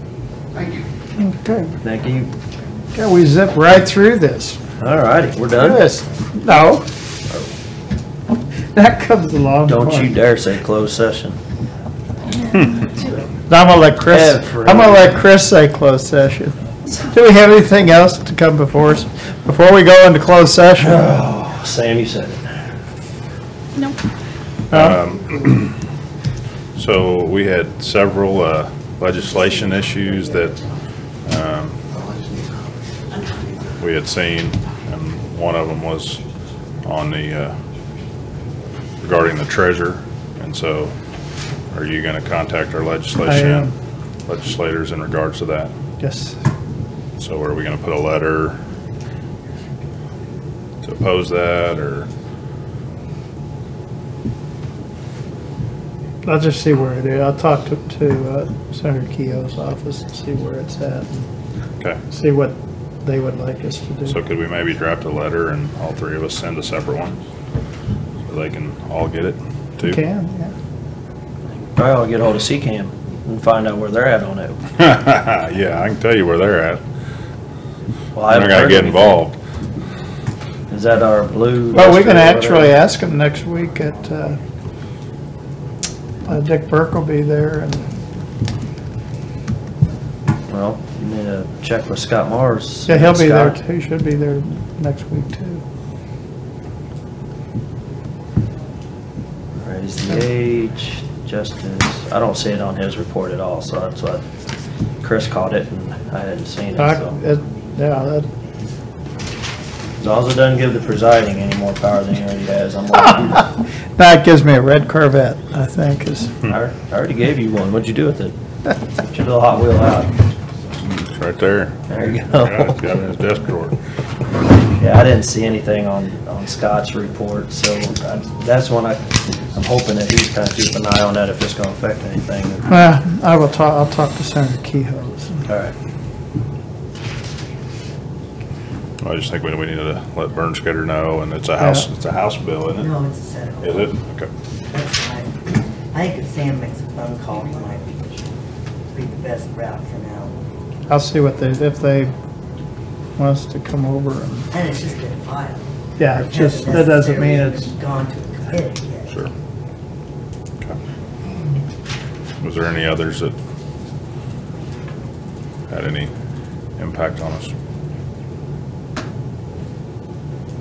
Thank you. Okay, Thank you. okay, we zip right through this. All righty, we're done. Yes, no. That comes along. Don't you dare say closed session. I'm gonna let Chris, Ever. I'm gonna let Chris say closed session. Do we have anything else to come before us, before we go into closed session? Sam, you said it. So we had several uh, legislation issues that um, we had seen, and one of them was on the, uh, regarding the treasurer. And so are you going to contact our legislation, am. legislators in regards to that? Yes, So are we going to put a letter to oppose that, or? I'll just see where it is. I'll talk to, to uh, Senator Keogh's office and see where it's at, Okay, see what they would like us to so do. could we maybe draft a letter and all three of us send a separate one? So they can all get it, too? Can, yeah. All right, I'll get hold of CCAM and find out where they're at on it. Yeah, I can tell you where they're at. Well, I I haven't gotta heard get anything. involved. Is that our blue? Well, we can duster or actually whatever? ask him next week at, uh, uh, Dick Burke will be there and, Well, you need to check with Scott Mars. yeah, he'll be there, Scott, too. he should be there next week too. Raise the age, justice. I don't see it on his report at all, so that's what, Chris caught it and I hadn't seen it, I- uh, so. it- Yeah, that, As long as it doesn't give the presiding any more power than he already has, I'm like, that gives me a red Corvette, I think is, Hmm. I I already gave you one. What'd you do with it? Took your little Hot Wheel out. It's right there. There you Yeah, go. it's got it in his desk drawer. Yeah, I didn't see anything on, on Scott's report, so I- that's one I, I'm hoping that he's kind of keeping an eye on that if it's gonna affect anything. uh, I will talk, I'll talk to Senator Kehoe's. All right. I just think we, we need to let Vern Scudder know, and it's a house, Yeah. it's a house bill, isn't No, it's a setup. it? Is it? Okay. That's fine. I think if Sam makes a phone call, it might be the best route for now. I'll see what they, if they want us to come over and, And it's just been filed. yeah, it's just, that doesn't mean it's, necessarily Gone to a committee yet. Sure. Okay. Was there any others that had any impact on us?